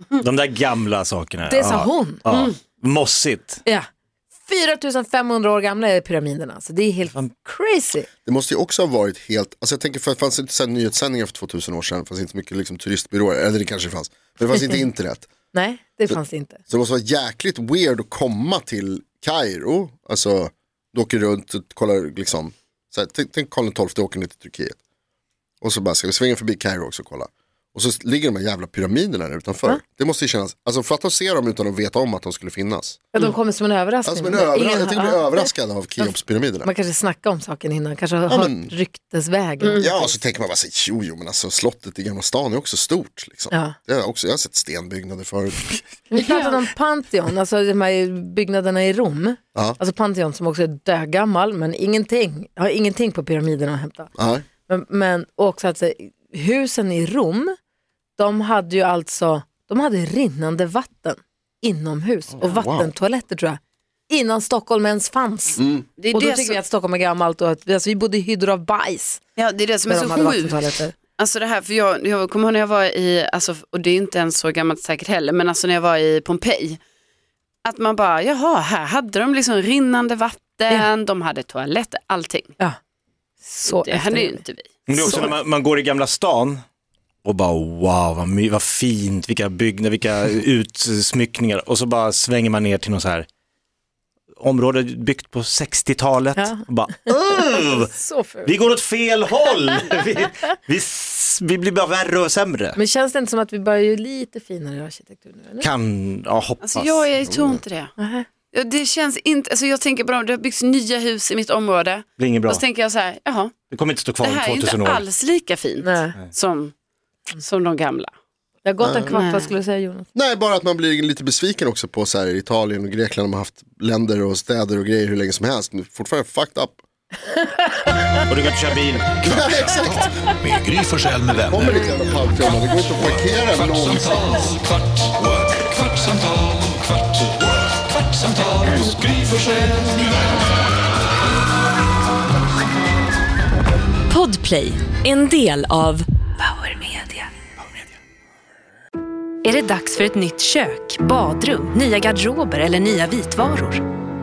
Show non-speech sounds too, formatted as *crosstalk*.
De där gamla sakerna. Det sa ja. hon. Ja. Mossigt. Ja. 4500 år gamla är pyramiderna, så det är helt crazy. Det måste ju också ha varit helt, alltså jag tänker för det fanns inte så här nyhetssändningar för 2000 år sedan, det fanns inte så mycket liksom turistbyråer, eller det kanske fanns, men det fanns inte internet. Nej, det fanns det inte. Så det måste vara jäkligt weird att komma till Kairo, alltså du åker runt och kollar liksom, så här, tänk, tänk Karl XII åker ner till Turkiet. Och så bara ska vi svänga förbi Kairo också och kolla. Och så ligger de här jävla pyramiderna där utanför. Det måste ju kännas, alltså fatta att se dem utan att veta om att de skulle finnas. Ja, de kommer som en överraskning. Alltså men överra- jag Ingen- tänker bli ja. Mm. överraskad av Keopspyramiderna. Man kanske snackar om saken innan, kanske har hört men- Mm. ryktesvägen. Ja, och så tänker man bara så här, jo, jo, men alltså slottet i Gamla stan är också stort. Liksom. Ja. Det har jag också, jag har sett stenbyggnader förut. Vi pratade om Pantheon, alltså de här byggnaderna i Rom. Ja. Alltså Pantheon som också är dögammal, men ingenting, har ingenting på pyramiderna att hämta. Nej. Men, men och också att så, husen i Rom, de hade ju alltså, de hade rinnande vatten inomhus Oh, och vattentoaletter tror jag. Innan Stockholm ens fanns. Det är Och då det tycker som, vi att Stockholm är gammalt och att alltså, vi bodde i hydror av bajs. ja, det, är det som är när så de hade sjukt. vattentoaletter. Alltså det här, för jag, jag kommer ihåg när jag var i, alltså, och det är inte ens så gammalt säkert heller, men alltså när jag var i Pompeji. Att man bara, jaha, här hade de liksom rinnande vatten, de hade toaletter, allting. Ja. Så Det hade ju eftergivet. inte vi. Men det är också när man, man går i Gamla stan och bara wow, vad, my, vad fint, vilka byggnader, vilka utsmyckningar. Och så bara svänger man ner till något så här område byggt på 60-talet. Ja. Och bara, "Ugh, Så fult. vi går åt fel håll! *laughs* Vi, vi, s- vi blir bara värre och sämre. Men känns det inte som att vi börjar ju lite finare arkitektur nu? Eller? Kan, ja hoppas. Alltså jag, är- jag tror inte det. Nähä. Ja, Det känns inte, alltså jag tänker på dem, det har byggts nya hus i mitt område. Det blir inget bra. Och så tänker jag så här, jaha, Det kommer inte stå kvar det om här är 2000 år. inte alls lika fint Nej. som, som de gamla. Det har gått en kvart, Nej. vad skulle du säga Jonas? Nej, bara att man blir lite besviken också på så här, Italien och Grekland. De har haft länder och städer och grejer hur länge som helst. Men fortfarande fucked up. Och du kan inte köra bil. Nej, exakt. Med Gry Forssell med Kommer vänner. lite jävla palmtrummor. Det går inte att parkera någonstans. Kvartsamtal, kvart, what? kvartsamtal, kvart, what? kvartsamtal hos Gry Forssell med vänner. Podplay, en del av Power Media. Är det dags för ett nytt kök, badrum, nya garderober eller nya vitvaror?